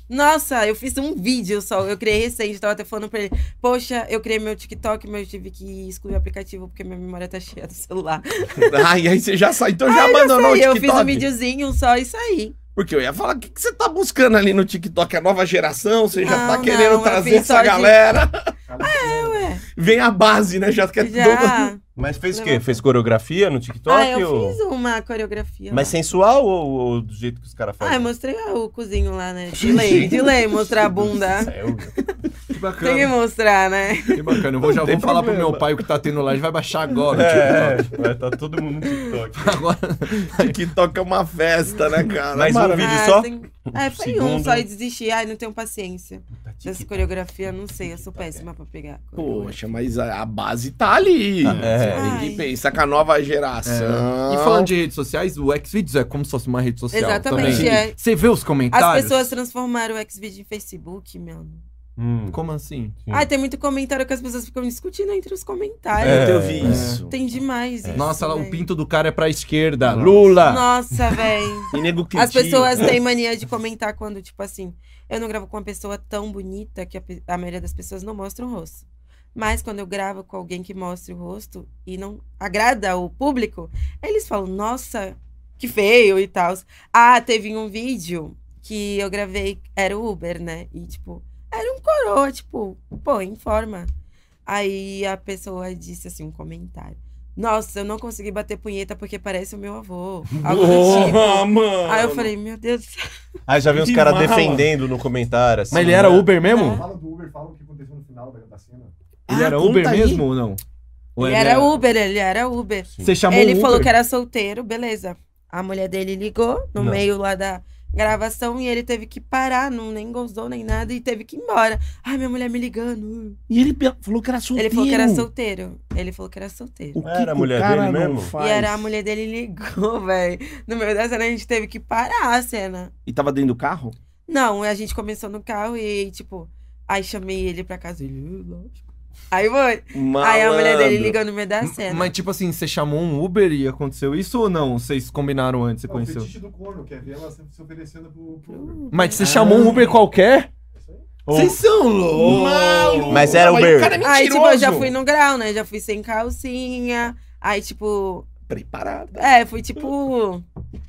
Nossa, eu fiz um vídeo só, eu criei recente, tava até falando pra ele, poxa, eu criei meu TikTok, mas eu tive que excluir o aplicativo porque minha memória tá cheia do celular. Ai, aí você já saiu, então já abandonou Aí o eu TikTok. fiz um videozinho só e saí. Porque eu ia falar, o que, que você tá buscando ali no TikTok? A É nova geração? Você já Não, é tá querendo não, eu trazer fiz essa só de- galera? É, ué. Vem a base, né? Já quer Já. Mas fez o Não. quê? Fez coreografia no TikTok? ah, eu ou- fiz uma coreografia. Mas lá. sensual ou, ou do jeito que os caras Ah, eu fazem? mostrei o cozinho lá, né? De lei, de lei, mostrar a bunda. Que Tem que bacana, mostrar, né? que bacana. Eu vou, já vou tem falar pro problema. meu pai o que tá tendo lá, a gente vai baixar agora. É, vai tá todo mundo no TikTok. tipo, agora do TikTok é uma festa, né, cara? Mas um vídeo ah, só? tem- É, foi um Segundo. só e desisti. Ai, não tenho paciência. Dessa coreografia, não sei, eu sou péssima pra pegar. coreografia. Poxa, mas a, a base tá ali. é. Ninguém Ai. pensa com a nova geração. E falando de redes sociais, o Xvideos é como se fosse uma rede social. Exatamente, também. é. Você vê os comentários? As pessoas transformaram o Xvideo em Facebook, meu. Hum. Como assim? Ai, tem muito comentário que as pessoas ficam discutindo entre os É, comentários. eu vi É. isso. Tem demais isso. Nossa, lá, o véi. pinto do cara é pra esquerda. Nossa. Lula! É, Nossa, véi. E nego critica. As pessoas têm mania de comentar quando, tipo assim, eu não gravo com uma pessoa tão bonita que a, pe- a maioria das pessoas não mostra o rosto. Mas quando eu gravo com alguém que mostra o rosto e não agrada o público, eles falam, nossa, que feio e tal. Ah, teve um vídeo que eu gravei, era o Uber, né? E tipo, era um coroa, tipo, pô, informa. Aí a pessoa disse assim, um comentário. Nossa, eu não consegui bater punheta porque parece o meu avô. Algo do tipo. Porra, mano. Aí eu falei, meu Deus do céu. Aí Ah, já vi uns Que caras mala. defendendo no comentário, assim. Mas ele era né? Uber mesmo? Fala do Uber, fala o que aconteceu no final da, da cena. Ele Ah, era conta Uber aí. mesmo ou não? Ou é Ele era Uber, ele era Uber. Você chamou o ele Uber? falou que era solteiro, beleza. A mulher dele ligou no Não. meio lá da gravação e ele teve que parar, não, nem gozou nem nada e teve que ir embora. Ai, minha mulher me ligando. E ele pe- falou que era solteiro. Ele falou que era solteiro. Ele falou que era solteiro. O que Era a que o mulher cara dele não mesmo? faz? E era a mulher dele ligou, velho. No meio da cena a gente teve que parar a cena. E tava dentro do carro? Não, a gente começou no carro e, tipo, aí chamei ele pra casa. Ele, "Ah, lógico. Aí foi. Aí a mulher dele Malandro. ligou no meio da M- cena. Mas tipo assim, você chamou um Uber e aconteceu isso ou não? Vocês combinaram antes, você É o conheceu? fetiche do corno, que é ver ela se se oferecendo pro, pro Uber. Mas você chamou um Uber qualquer? É isso aí. Ou- Vocês são loucos! Maluco, Mas era aí Uber. O cara é Aí, tipo, eu já mentiroso. fui no grau, né? Já fui sem calcinha. Aí, tipo, Preparada. é, fui, tipo,